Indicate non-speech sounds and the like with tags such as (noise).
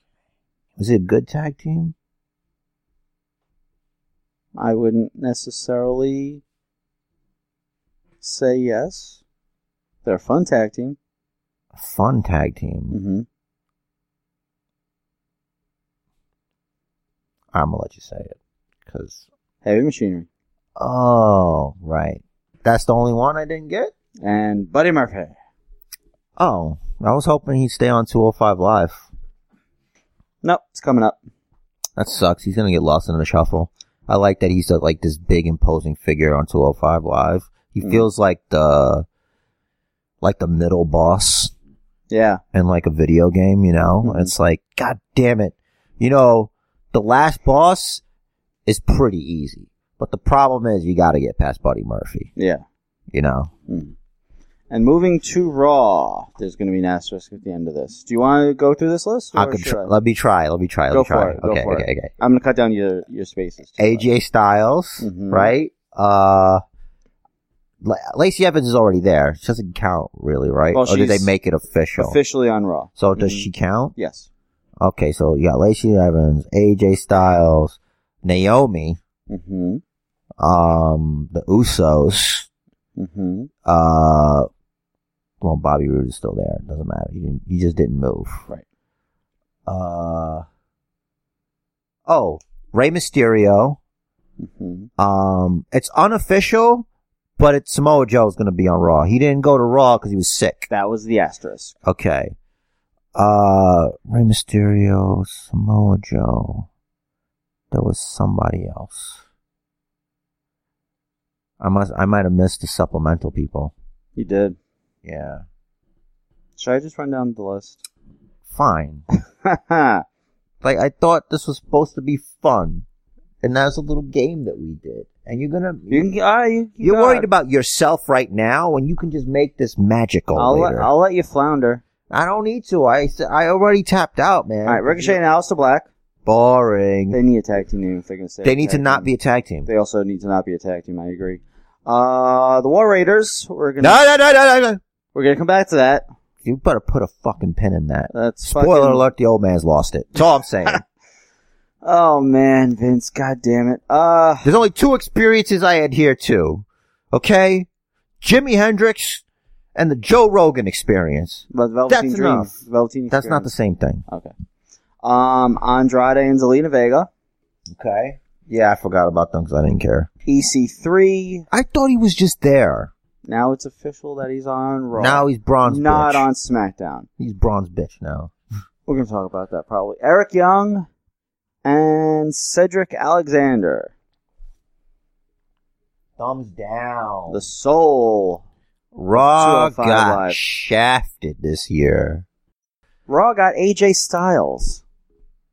Was it a good tag team? I wouldn't necessarily say yes. They're a fun tag team. A fun tag team. Mm-hmm. I'm gonna let you say it, cause Heavy Machinery oh right, that's the only one I didn't get. and Buddy Murphy. Oh, I was hoping he'd stay on 205 Live. Nope, it's coming up. That sucks. He's gonna get lost in the shuffle. I like that he's uh, like this big imposing figure on 205 Live. He Mm. feels like the like the middle boss Yeah. in like a video game. You know, Mhm. it's like God damn it. You know, the last boss is pretty easy, but the problem is you got to get past Buddy Murphy. Yeah. You know, Mm. And moving to Raw, there's going to be an asterisk at the end of this. Do you want to go through this list? Or I could should tr- I? let me try. Let me try. Let Oh, Go me try. for it, go okay, for okay, it. okay. I'm going to cut down your your spaces. too, AJ Styles, Mhm. right? Uh, La- Lacey Evans is already there. She doesn't count, really, right? Well, or did they she's make it but official? officially on Raw. so does Mhm. she count? Yes. Okay, so you got Lacey Evans, AJ Styles, Naomi, Mm-hmm. um, the Usos, Mm-hmm. uh, well, Bobby Roode is still there. It doesn't matter. He, didn't, he just didn't move. Right. Uh, oh, Rey Mysterio. Mm-hmm. Um, it's unofficial, but it's Samoa Joe's going to be on Raw. He didn't go to Raw because he was sick. That was the asterisk. Okay. Uh, Rey Mysterio, Samoa Joe. There was somebody else. I must. I might have missed the supplemental people. You did. Yeah. Should I just run down the list? (laughs) Fine. Haha. like I thought this was supposed to be fun, and that was a little game that we did. And you're gonna. you can. All right, you, You're worried about yourself right now, when you can just make this magical I'll let, later. I'll let you flounder. I don't need to. I s- I already tapped out, man. All right, Ricochet and Aleister Black. Boring. They need a tag team name if they're going to stay. They a need to tag not team. be a tag team. They also need to not be a tag team. I agree. Uh, the War Raiders. We're No, gonna no, no, no, no, no. we're gonna come back to that. You better put a fucking pin in that. That's Spoiler fucking- alert: the old man's lost it. That's all I'm (laughs) saying. Oh man, Vince, god damn it. Uh, There's only two experiences I adhere to. Okay, Jimi Hendrix and the Joe Rogan experience. but Velveteen That's Dream. enough. Velveteen That's not the same thing. not the. Okay. Um, Andrade and Zelina Vega. Okay. Yeah, I forgot about them because I didn't care. E EC3. I thought he was just there. Now it's official that he's on Raw. Now he's bronze. not bitch. on SmackDown. He's bronze bitch now. We're gonna talk about that probably. Eric Young and Cedric Alexander, Thumbs down. the Soul. Raw 205 got Live. shafted this year. Raw got AJ Styles.